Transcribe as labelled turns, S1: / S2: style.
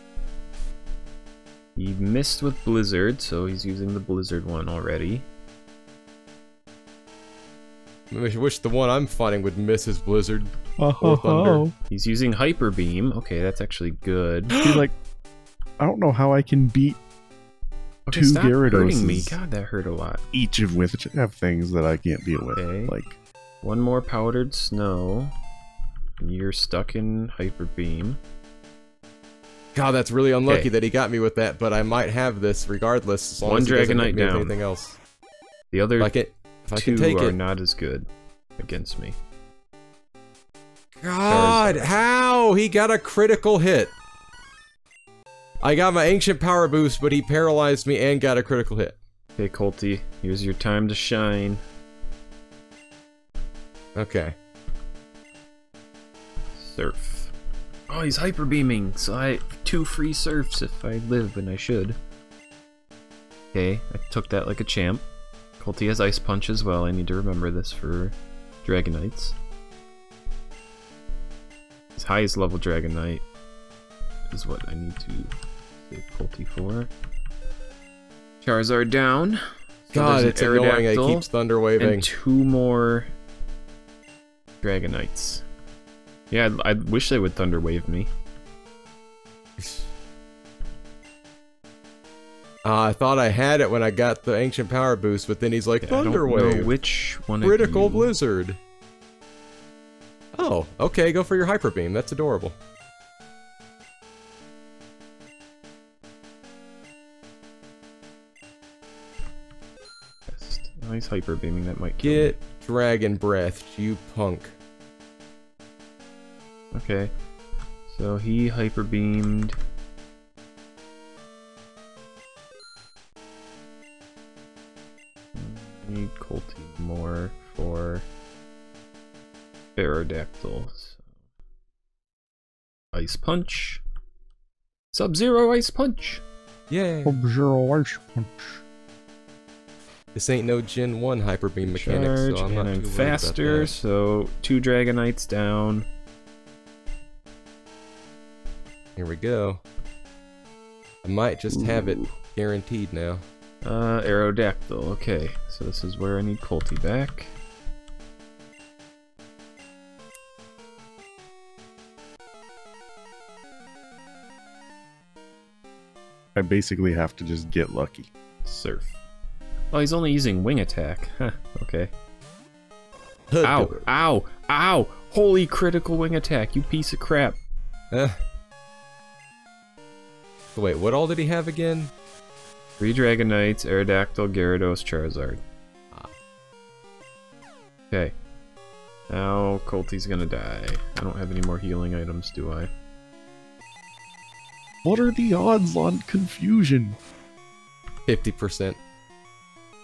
S1: He missed with Blizzard, so he's using the Blizzard one already.
S2: I wish- wish the one I'm fighting would miss his Blizzard.
S3: Oh,
S2: Or thunder.
S1: He's using Hyper Beam. Okay, that's actually good.
S3: See, like, I don't know how I can beat
S1: Okay,
S3: two
S1: stop hurting me. God, that hurt a lot.
S3: each of which have things that I can't deal with.
S1: Okay.
S3: Like,
S1: One more powdered snow. and You're stuck in Hyper Beam.
S2: God, that's really unlucky
S1: Okay.
S2: that he got me with that, but I might have this regardless. As long
S1: One
S2: as he doesn't
S1: Dragonite
S2: me
S1: down.
S2: anything else.
S1: The other
S2: like I can, if I
S1: two
S2: can take
S1: are
S2: it.
S1: not as good against me.
S2: God, how? He got a critical hit. I got my ancient power boost, but he paralyzed me and got a critical hit.
S1: Okay, Colty, here's your time to shine.
S2: Okay.
S1: Surf. Oh, he's hyper beaming, so I have two free surfs if I live, and I should. Okay, I took that like a champ. Colty has ice punch as well. I need to remember this for Dragonites. His highest level Dragonite is what I need to save Colty for. Charizard down. So
S2: God, it's annoying. It keeps thunder waving.
S1: and two more Dragonites. Yeah, I, I wish they would Thunder Wave me.
S2: Uh, I thought I had it when I got the ancient power boost, but then he's like,
S1: Yeah, I don't know which one
S2: critical blizzard. Oh, okay, go for your hyper beam. That's adorable.
S1: Oh, hyper beaming. That might kill me.
S2: Get dragon breath, you punk.
S1: Okay. So he hyper beamed. Need Colty more for Aerodactyl. So. Ice Punch. Sub Zero Ice Punch.
S2: Yay!
S3: zero ice punch.
S2: This ain't no Gen 1 hyper beam mechanics,
S1: Charge,
S2: so I'm not
S1: and I'm
S2: too
S1: faster, so two Dragonites down.
S2: Here we go. I might just have it guaranteed now.
S1: Uh, Aerodactyl. Okay, so this is where I need Colty back.
S3: I basically have to just get lucky.
S1: Surf. Oh, he's only using wing attack. Huh, okay. Ow! Ow! Ow! Holy critical wing attack, you piece of crap.
S2: Eh. Wait, what all did he have again?
S1: Three Dragonites, Aerodactyl, Gyarados, Charizard.
S2: Ah.
S1: Okay. Now Colty's gonna die. I don't have any more healing items, do I?
S3: What are the odds on confusion?
S2: 50%.